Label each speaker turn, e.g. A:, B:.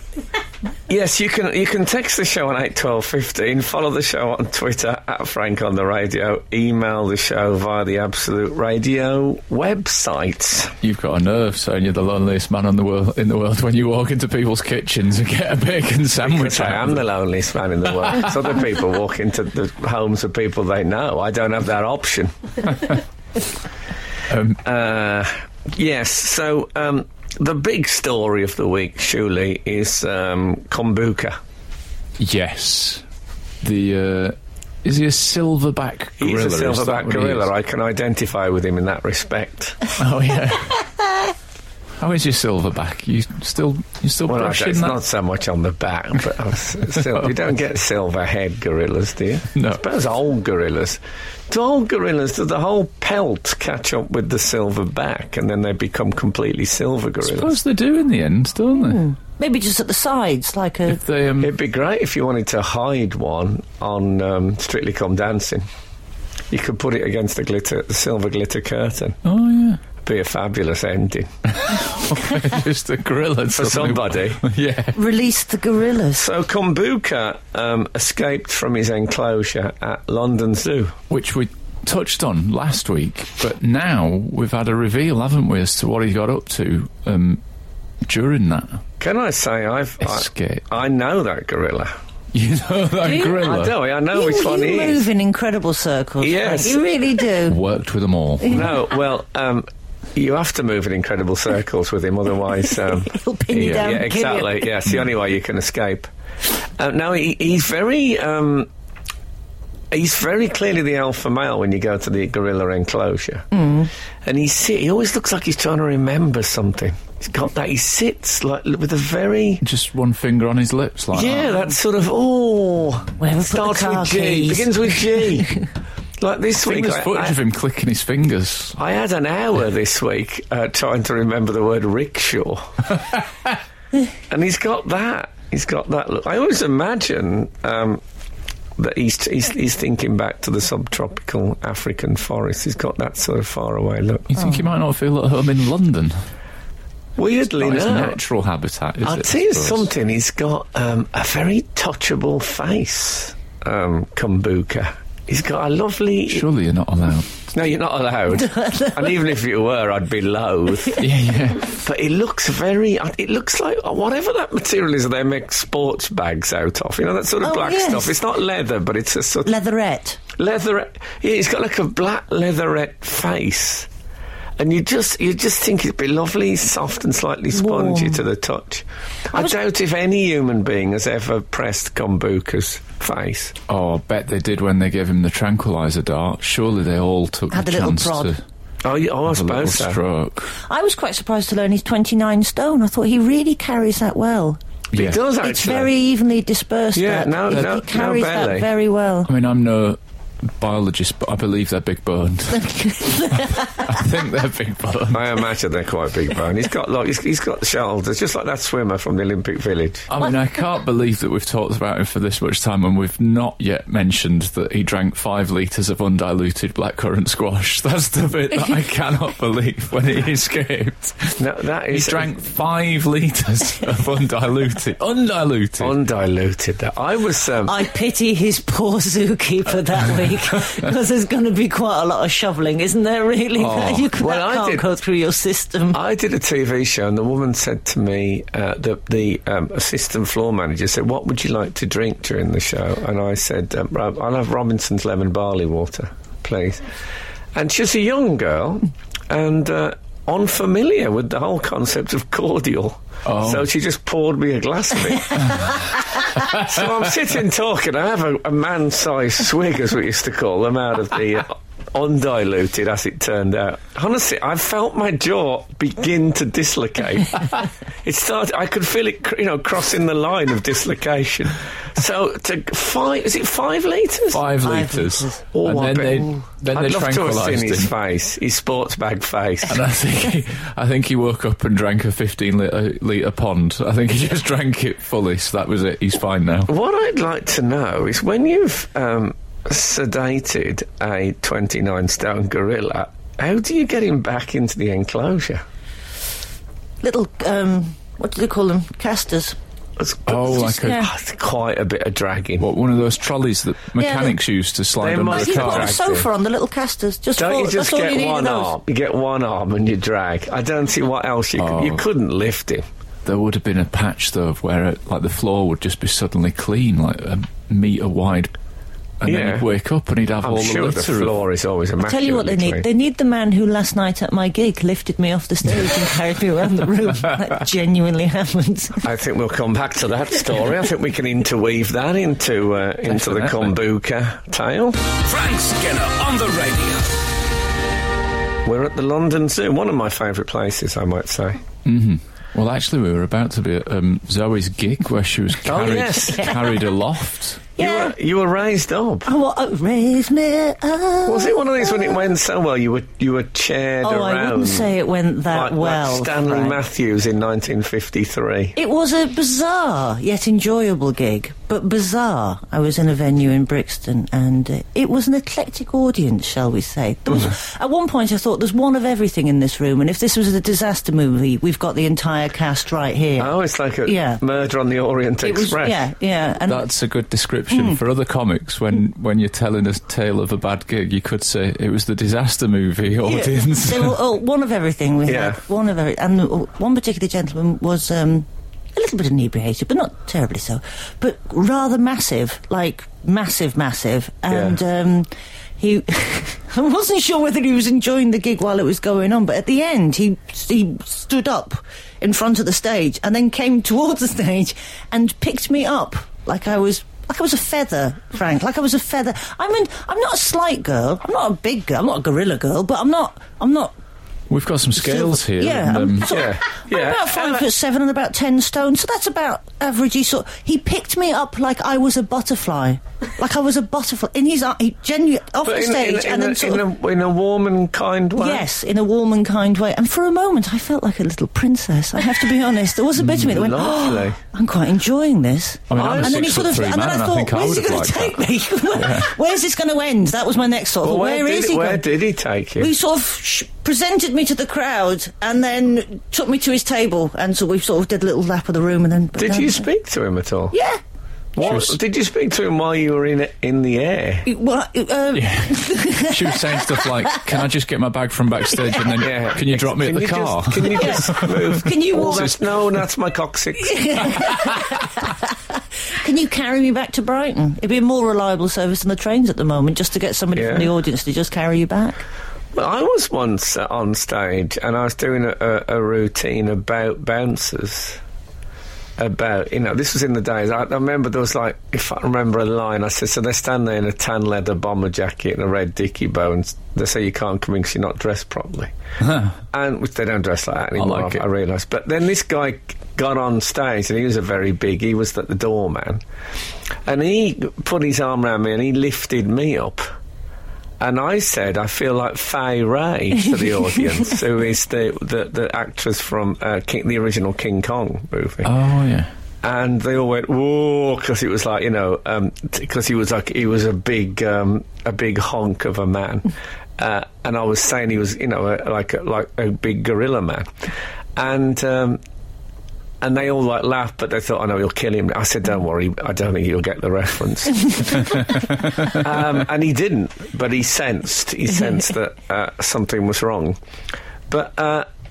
A: yes, you can you can text the show on eight twelve fifteen. Follow the show on Twitter at Frank on the Radio. Email the show via the Absolute Radio website.
B: You've got a nerve saying you're the loneliest man on the world in the world when you walk into people's kitchens and get a bacon sandwich.
A: Which I
B: out
A: am the
B: of them.
A: loneliest man in the world. It's other people walk into the homes of people they know. I don't have that option.
B: Um,
A: Uh, yes, so um, the big story of the week, surely, is um, Kombuka.
B: yes, the uh, is he a silverback
A: He's
B: gorilla?
A: a
B: Is that
A: silverback
B: what he is?
A: gorilla. I can identify with him in that respect.
B: Oh yeah. How is your silverback? You still you still
A: Well, I don't-
B: brushing
A: it's
B: that?
A: not so much on the back, but I was- still, you don't get silver head gorillas, do you?
B: No.
A: I suppose old gorillas. Do old gorillas, does the whole pelt catch up with the silver back and then they become completely silver
B: I
A: gorillas?
B: suppose they do in the end, don't they?
C: Maybe just at the sides, like a.
B: If they um,
A: It'd be great if you wanted to hide one on um, Strictly Come Dancing. You could put it against the glitter, the silver glitter curtain.
B: oh
A: Be a fabulous ending
B: yeah, just a gorilla
A: for somebody.
B: yeah,
C: Release the gorillas.
A: So Kombuka um, escaped from his enclosure at London Zoo.
B: which we touched on last week, but now we've had a reveal, haven't we, as to what he got up to um, during that
A: Can I say I've I,
B: Escape.
A: I know that gorilla.
B: You know that
C: you?
B: gorilla
A: I do. I know
C: you,
A: which one
C: you
A: he
C: move
A: is.
C: in incredible circles. Frank.
A: Yes.
C: you really do.
B: worked with them all.
A: No, well, um, you have to move in incredible circles with him, otherwise. Um,
C: He'll pin you
B: Yeah,
C: down.
A: yeah,
C: and kill you.
A: exactly. Yeah, it's the only way you can escape. Uh, now he, he's very, um, he's very clearly the alpha male when you go to the gorilla enclosure, mm. and he sit, he always looks like he's trying to remember something. He's got that. He sits like with a very.
B: Just one finger on his lips, like
A: Yeah,
B: that.
A: that sort of oh
C: Where have we put the
A: starts
C: car
A: with G,
C: keys?
A: begins with G. like this
B: I think
A: week,
B: there's
A: I-
B: footage
A: I-
B: of him clicking his fingers.
A: I had an hour this week uh, trying to remember the word rickshaw. and he's got that. He's got that look. I always imagine um, that he's, he's, he's thinking back to the subtropical African forest. He's got that sort of faraway look.
B: You
C: Oh.
B: think he might not feel at home in London?
A: Weirdly
B: Not his
A: enough.
B: natural habitat, is
A: I'll
B: it?
A: tell you
B: I suppose?
A: something. He's got um, a very touchable face, um, Kumbuka. He's got a lovely.
B: Surely you're not allowed.
A: No, you're not allowed. and even if you were, I'd be loath.
B: yeah, yeah.
A: But it looks very. uh, It looks like uh, whatever that material is that they make sports bags out of. You know that sort of
C: Oh,
A: black
C: yes.
A: stuff. It's not leather, but it's a sort of
C: Leatherette.
A: leather. Yeah, it's got like a black leatherette face, and you just you just think it'd be lovely, soft and slightly spongy
C: Warm.
A: to the touch. I,
C: was-
A: doubt if any human being has ever pressed Kombuka's face.
B: Oh, I bet they did when they gave him the tranquilizer dart. Surely they all took
C: Had
B: the
C: a little
B: chance
C: prod.
B: to
A: Oh, you- oh I
B: have a little
A: suppose so.
B: stroke.
C: I was quite surprised to learn he's 29 stone. I thought he really carries that well.
B: Yeah.
A: It does actually.
C: It's very evenly dispersed.
A: Yeah,
C: that.
A: no,
C: he,
A: no-
C: he carries
A: no
C: that
A: barely.
C: very well.
B: I mean, I'm no biologist, but I believe they're big boned. I think they're big boned.
A: I imagine they're quite big bone. He's got like he's, he's got shoulders, just like that swimmer from the Olympic Village.
B: I mean, I can't believe that we've talked about him for this much time and we've not yet mentioned that he drank five litres of undiluted blackcurrant squash. That's the bit that I cannot believe when he escaped.
A: No, that
B: He
A: is
B: drank five litres of undiluted. Undiluted!
A: undiluted. That I was. Um,
C: I pity his poor zookeeper that week because there's going to be quite a lot of shoveling, isn't there? Really,
B: Oh,
C: you c-
A: well,
C: that
A: I
C: can't
A: did-
C: go through your system.
A: I did a TV show, and the woman said to me uh, that the um, assistant floor manager said, "What would you like to drink during the show?" And I said, um, "Rob- "I'll have Robinson's lemon barley water, please." And she's a young girl, and. Uh, Unfamiliar with the whole concept of cordial,
B: Oh.
A: so she just poured me a glass of it. so I'm sitting talking. I have a, a man-sized swig, as we used to call them, out of the uh, undiluted, as it turned out. Honestly, I felt my jaw begin to dislocate. it started. I could feel it, cr- you know, crossing the line of dislocation. So to five, is it five liters?
B: Five,
C: Five
B: litres.
C: litres.
A: Oh,
B: and
A: I
B: then
A: bet-
B: they, then they
A: I'd love to have seen
B: tranquilised
A: his
B: him.
A: face, his sports bag face.
B: And I think he, I think he woke up and drank a 15 litre, litre pond. I think he just drank it fully, so that was it. He's fine now.
A: What I'd like to know is when you've um, sedated a 29 stone gorilla, how do you get him back into the enclosure?
C: Little, um, what do they call them? Casters.
A: That's,
B: Oh,
A: that's-
B: like
C: yeah.
B: a,
A: that's quite a bit of dragging.
B: what, one of those trolleys that mechanics use to
A: They
B: slide under
A: must
B: the
A: have
C: You've got
B: car.
C: a
A: Attractive.
C: sofa on the little casters. Just
A: Don't
C: for,
A: you just
C: that's all you
A: get
C: need
A: one
C: of those.
A: arm? You get one arm and you drag. I don't see what else you could, you
B: Oh.
A: couldn't lift him.
B: There would have been a patch though, where it, like the floor would just be suddenly clean, like a metre wide, and
A: Yeah.
B: then he'd wake up and he'd have
A: I'm
B: all
A: sure
B: the
A: the
B: litter. of-
A: floor is always a
C: Tell you what they need. They need the man who last night at my gig lifted me off the stage and carried me around the room. That genuinely happens.
A: I think we'll come back to that story. I think we can interweave that into uh, into the
B: Definitely.
A: kombucha tale.
D: Frank Skinner on the radio.
A: We're at the London Zoo, one of my favourite places, I might say.
B: Well, actually, we were about to be at um, Zoe's gig where she was carried,
A: Oh, yes.
B: carried aloft.
C: Yeah.
A: You, were, you were raised up.
C: Oh, what, oh, raise me up.
A: Was it one of these when it went so well? You were you were chaired
C: Oh,
A: around.
C: I wouldn't say it went
A: like,
C: that
A: like
C: well.
A: Stanley
C: Frank.
A: Matthews in 1953.
C: It was a bizarre yet enjoyable gig, but bizarre. I was in a venue in Brixton and uh, it was an eclectic audience, shall we say. There was, at one point I thought there's one of everything in this room and if this was a disaster movie, we've got the entire cast right here.
A: Oh, it's like a
C: Yeah.
A: murder on the Orient
C: it was
A: Express.
C: yeah, yeah. And
B: That's a good option for other comics when, when you're telling a tale of a bad gig. You could say it was the disaster movie audience.
C: They were all, one of everything. We
A: Yeah.
C: had one of every, and uh, one particular gentleman was um, a little bit inebriated, but not terribly so, but rather massive, like massive, massive, and. Um, he, I wasn't sure whether he was enjoying the gig while it was going on, but at the end he he stood up in front of the stage and then came towards the stage and picked me up like I was like I was a feather, Frank. Like I was a feather. I mean, I'm not a slight girl. I'm not a big girl. I'm not a gorilla girl. But I'm not. I'm not.
B: We've got some scales here.
C: Yeah,
B: and,
C: I'm
B: um,
C: sort of-
A: yeah, yeah.
C: I'm about five
A: And, uh,
C: foot seven and about ten stone. So that's about average. He sort. He picked me up like I was a butterfly. like I was a butterfly. In his eye, he genuinely
A: But
C: off the
A: in, in,
C: stage
A: in,
C: and then
A: a,
C: sort
A: in,
C: of.
A: a, in a warm and kind way.
C: Yes, in a warm and kind way. And for a moment, I felt like a little princess. I have to be honest. There was a bit of me that went,
A: Lovely.
C: "Oh, I'm quite enjoying this."
B: I mean, I'm a
C: and then he
B: six
C: sort
B: foot
C: of,
B: three
C: and then
B: man,
C: I
B: and I
C: thought,
B: think I
C: "Where's he
B: would've
C: going to
B: liked
C: take me? Where's this going to end?" That was my next thought.
A: Well,
C: thought,
A: where,
C: where
A: did,
C: is he?
A: where
C: going?
A: did he take you?
C: We sort of sh- presented me to the crowd and then took me to his table, and so we sort of did a little lap of the room, and then. but
A: Did
C: then-
A: you speak to him at all?
C: um, Yeah.
A: What-
B: Sure.
A: did you speak to him while you were in in the air?
C: It- Well, it- uh,
B: she was saying stuff like, "Can I just get my bag from backstage and then
A: Yeah.
B: can you drop me
A: Can
B: at the
A: you
B: car?"
A: Just, can you just move?
C: Can you
A: Oh,
C: walk-
A: that's- No, that's my coccyx.
C: Can you carry me back to Brighton? It'd be a more reliable service than the trains at the moment, just to get somebody
A: Yeah.
C: from the audience to just carry you back.
A: Well, I was once uh, on stage and I was doing a, a, a routine about bouncers. About, you know, this was in the days. I, I remember there was like, if I remember a line, I said, so they stand there in a tan leather bomber jacket and a red dicky bow, and s- they say you can't come in because you're not dressed properly. And which they don't dress like that anymore, I,
B: like it.
A: I realised. But then this guy got on stage and he was a very big, he was the, the doorman. And he put his arm around me and he lifted me up. And I said, I feel like Fay Ray to the audience, who is the, the, the actress from uh, King, the original King Kong movie.
B: Oh yeah.
A: And they all went, whoa, because it was like, you know, because he was like, he was a big, um, a big honk of a man. Uh, and I was saying he was, you know, a, like, a, like a big gorilla man. And, um, and they all like laughed, but they thought, "I know he'll kill him." I said, "Don't worry, I don't think he'll get the reference." um, and he didn't, but he sensed he sensed that uh, something was wrong. But uh,